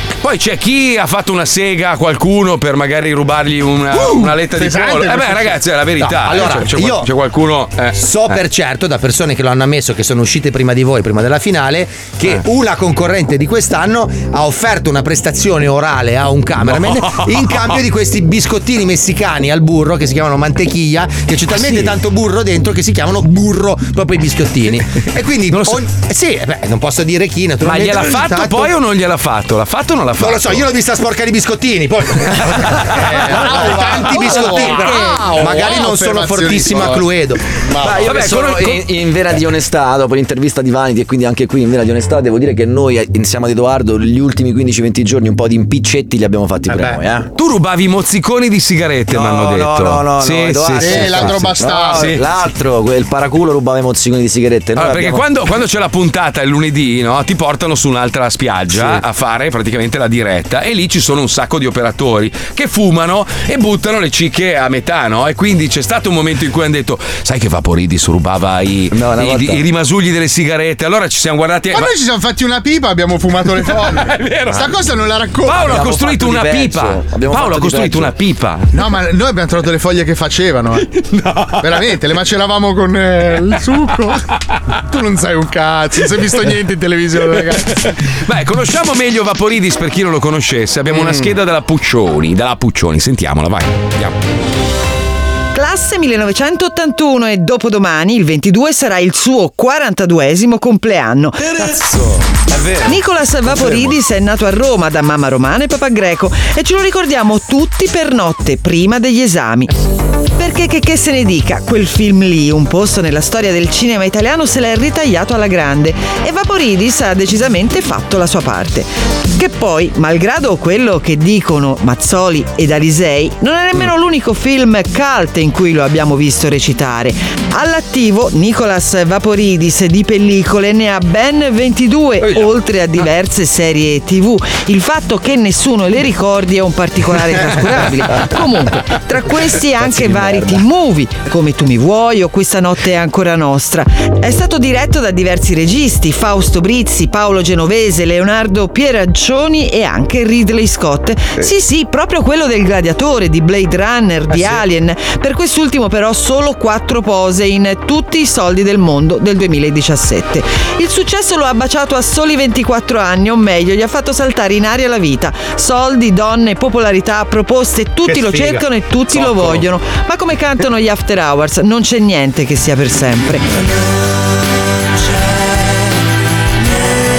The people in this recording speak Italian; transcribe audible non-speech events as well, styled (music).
Poi c'è chi ha fatto una sega a qualcuno per magari rubargli una, Uh, una letta di pesante pollo. Eh beh, questo. ragazzi, è la verità. No, Eh, allora, cioè, c'è, io c'è qualcuno. eh, So eh. per certo da persone che lo hanno ammesso, che sono uscite prima di voi, prima della finale, che Eh. una concorrente di quest'anno ha offerto una prestazione orale a un cameraman No. in cambio di questi biscottini messicani al burro che si chiamano mantequilla, che Ah, c'è talmente tanto burro dentro che si chiamano burro proprio i biscottini. e quindi ogni- sì, eh beh, non posso dire chi, Ma naturalmente. gliel'ha ogni fatto tanto- poi o non gliel'ha fatto? L'ha fatto o non l'ha fatto? Non lo so, io l'ho vista sporca di biscottini, (laughs) poi. Eh, Bravo, tanti biscottini, però magari non sono fortissima a Cluedo. Dai, io che sono in, in vera di onestà, dopo l'intervista di Vanity e quindi anche qui in vera di onestà, devo dire che noi eh, insieme ad Edoardo gli ultimi 15-20 giorni un po' di impiccetti li abbiamo fatti per noi. Eh. Tu rubavi mozziconi di sigarette, mi hanno detto. No, no, no, Sì, sì, no, Edoardo, Eh, sì, sì, sì. No, Sì. L'altro, quel paraculo rubava i mozziconi di sigarette. Noi Allora, perché abbiamo- quando, quando c'è la puntata il lunedì, no, ti portano su un'altra spiaggia Sì. a fare praticamente la diretta e lì ci sono un sacco di operatori che fumano e buttano le cicche a metà, no? E quindi c'è stato un momento in cui hanno detto, sai che Vaporidis rubava i, una i- volta- i rimasugli delle sigarette, allora ci siamo guardati... Ma noi ci siamo fatti una pipa, abbiamo fumato (laughs) le foglie. È vero. Sta cosa non la racconto. Paolo ha costruito una pipa. Paolo ha costruito una pipa. No, ma noi abbiamo trovato le foglie che facevano. (laughs) eh. Veramente, le maceravamo con eh, il (laughs) succo. Tu non sai un cazzo, non sei visto niente in (laughs) televisione, ragazzi. Beh, conosciamo meglio Vaporidis per chi non lo conoscesse. Abbiamo una Mm. scheda della Puccioni, della Puccioni, sentiamola, vai. Andiamo. Classe 1981 e dopodomani, il 22, sarà il suo 42esimo compleanno. È vero. Nicolas Vaporidis è nato a Roma da mamma romana e papà greco e ce lo ricordiamo tutti per notte, prima degli esami. Perché che, che se ne dica, quel film lì, un posto nella storia del cinema italiano, se l'è ritagliato alla grande e Vaporidis ha decisamente fatto la sua parte. Che poi, malgrado quello che dicono Mazzoli ed Alisei, non è nemmeno l'unico film cult in cui lo abbiamo visto recitare. All'attivo, Nicolas Vaporidis di pellicole ne ha ben 22, oltre a diverse serie tv. Il fatto che nessuno le ricordi è un particolare trascurabile. Comunque, tra questi anche vari T-movie, come Tu mi vuoi o Questa notte è ancora nostra. È stato diretto da diversi registi, Fausto Brizzi, Paolo Genovese, Leonardo Pieraccioni e anche Ridley Scott. Sì, sì, proprio quello del gladiatore, di Blade Runner, Ah, di Alien. Per quest'ultimo però solo quattro pose in tutti i soldi del mondo del 2017. Il successo lo ha baciato a soli 24 anni, o meglio, gli ha fatto saltare in aria la vita. Soldi, donne, popolarità, proposte, tutti Che lo sfiga. cercano e tutti lo Zoccolo. vogliono. Ma come cantano gli After Hours, non c'è niente che sia per sempre.